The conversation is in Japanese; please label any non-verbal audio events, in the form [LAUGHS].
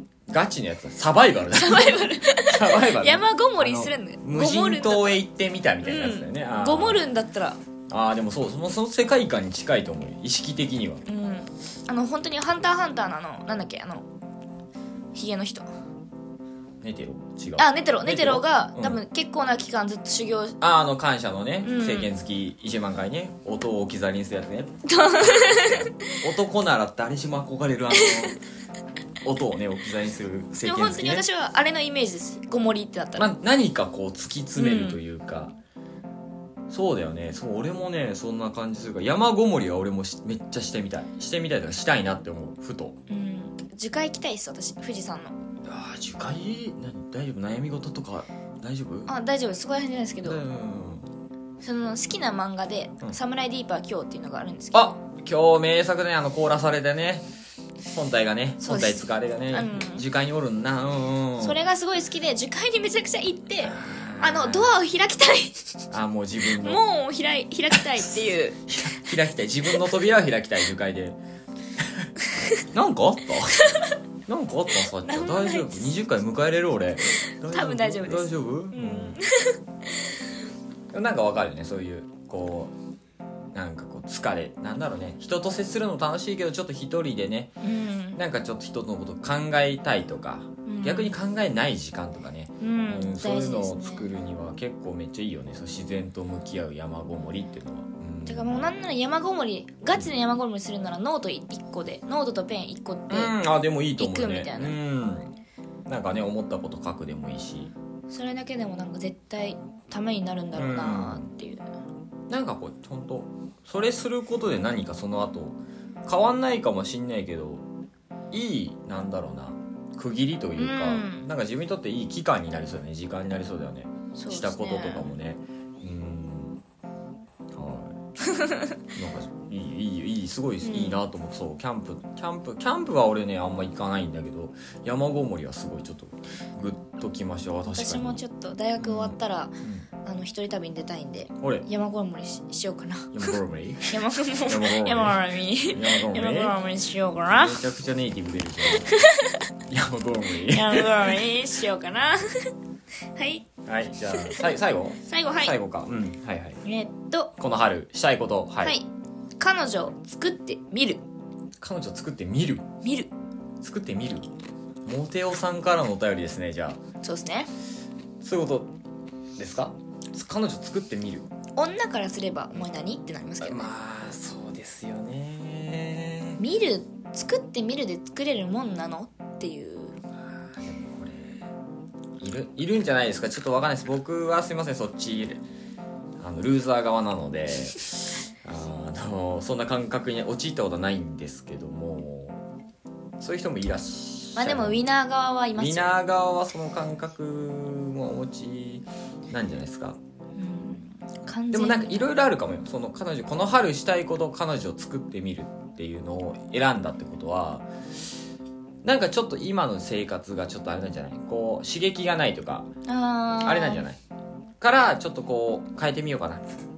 ガチのやつだサバイバルだサバイバルサバイバル山ごもりするんだよあの無人島へ行ってみたみたいなやつだよね、あーごもるんだったらあーでもそうそのその世界観に近いと思うよ意識的にはうんあの本当に「ハンターハンター」のあのなんだっけあのヒゲの人寝てろ違うあネテロネテロがネテロうん多分結構な期間ずっと修行あーあの感謝のねうん政権付き1万回ね音を置き去りにするやつ [LAUGHS] ね男なら誰しも憧れるあの [LAUGHS] 音をね置き去りにするでも政権本付当きにね私はあれのイメージですごもりってなったら、まあ、何かこう突き詰めるというか、そうだよねそう俺もねそんな感じするから山ごもりは俺もしめっちゃしてみたいしてみたいとかしたいなって思うふとうん樹海行きたいっす私富士山のああ樹海何大丈夫悩み事とか大丈夫あ大丈夫ですそこら辺じゃないですけどうんその好きな漫画でう「んサムライディーパー今日」っていうのがあるんですけどあ今日名作ねあの凍らされてね本体がねそ本うで体すつかあれがねうん樹海におるんなうんうんそれがすごい好きで樹海にめちゃくちゃ行ってあのドうアを開きたいあもう自分の門を開い開きたいっていう開きたい自分の扉を開きたい樹海 [LAUGHS] でなんかあったなんかあったさっちゃんなんもない大丈夫です20回迎えれる俺多分大丈夫です大丈夫うんでもなん [LAUGHS] かわかるねそういうこうなんかこう疲れなんだろうね人と接するのも楽しいけどちょっと一人でねうんなんかちょっと人のこと考えたいとか、うん逆に考えない時間とかね、ううんんそう大いう事のですをね作るには結構めっちゃいいよねそう自然と向き合う山ごもりっていうのは。うんてかもうなんなら山ごもりガチで山ごもりするならノート1個でノートとペン1個って、うん、あでもいいと思うね行くみたいなうん、なんかね思ったこと書くでもいいしそれだけでもなんか絶対ためになるんだろうなっていう、なんかこう本当それすることで何かその後変わんないかもしんないけどいいなんだろうな区切りというか、うんなんか自分にとっていい期間になりそうだよね時間になりそうだよねそうでしすねたこととかもねうんはい [LAUGHS] なんかいいいいよいいすごいうんいいなと思って、そうキャンプキャンプキャンプは俺ねあんま行かないんだけど山ごもりはすごいちょっとグッときましたわ確かに私もちょっと大学終わったら、うあの一人旅に出たいんでん、俺山ごもりししよう [LAUGHS] かな山ごも [LAUGHS] り山ごもり山ごもり山ごもり山ごもり山ごもりしようかなめちゃくちゃネイティブ出るじゃん山ごもり [LAUGHS] 山ごもりしようかな [LAUGHS] はいはいじゃあさい最後、最後はい最後かうんはいはいえーっとこの春したいことは、はいい、彼女を作ってみる彼女作ってみる見る作ってみるモテオさんからのお便りですねじゃあそうですねそういうことですかつ彼女作ってみる女からすれば「お前何?」ってなりますけど、まあそうですよね見る作ってみるで作れるもんなのっていうこれいるいるんじゃないですかちょっとわかんないです僕はすいませんそっちあのルーザー側なの [LAUGHS] であのそんな感覚に陥ったことはないんですけどもそういう人もいらっしまゃあでるもウウィィナー側はいますよナー側はその感覚もお持ちなんじゃないですかうん完全にでもなんかいろいろあるかもよその彼女この春したいこと彼女を作ってみるっていうのを選んだってことはなんかちょっと今の生活がちょっとあれなんじゃないこう刺激がないとかあーあれなんじゃないからちょっとこう変えてみようかな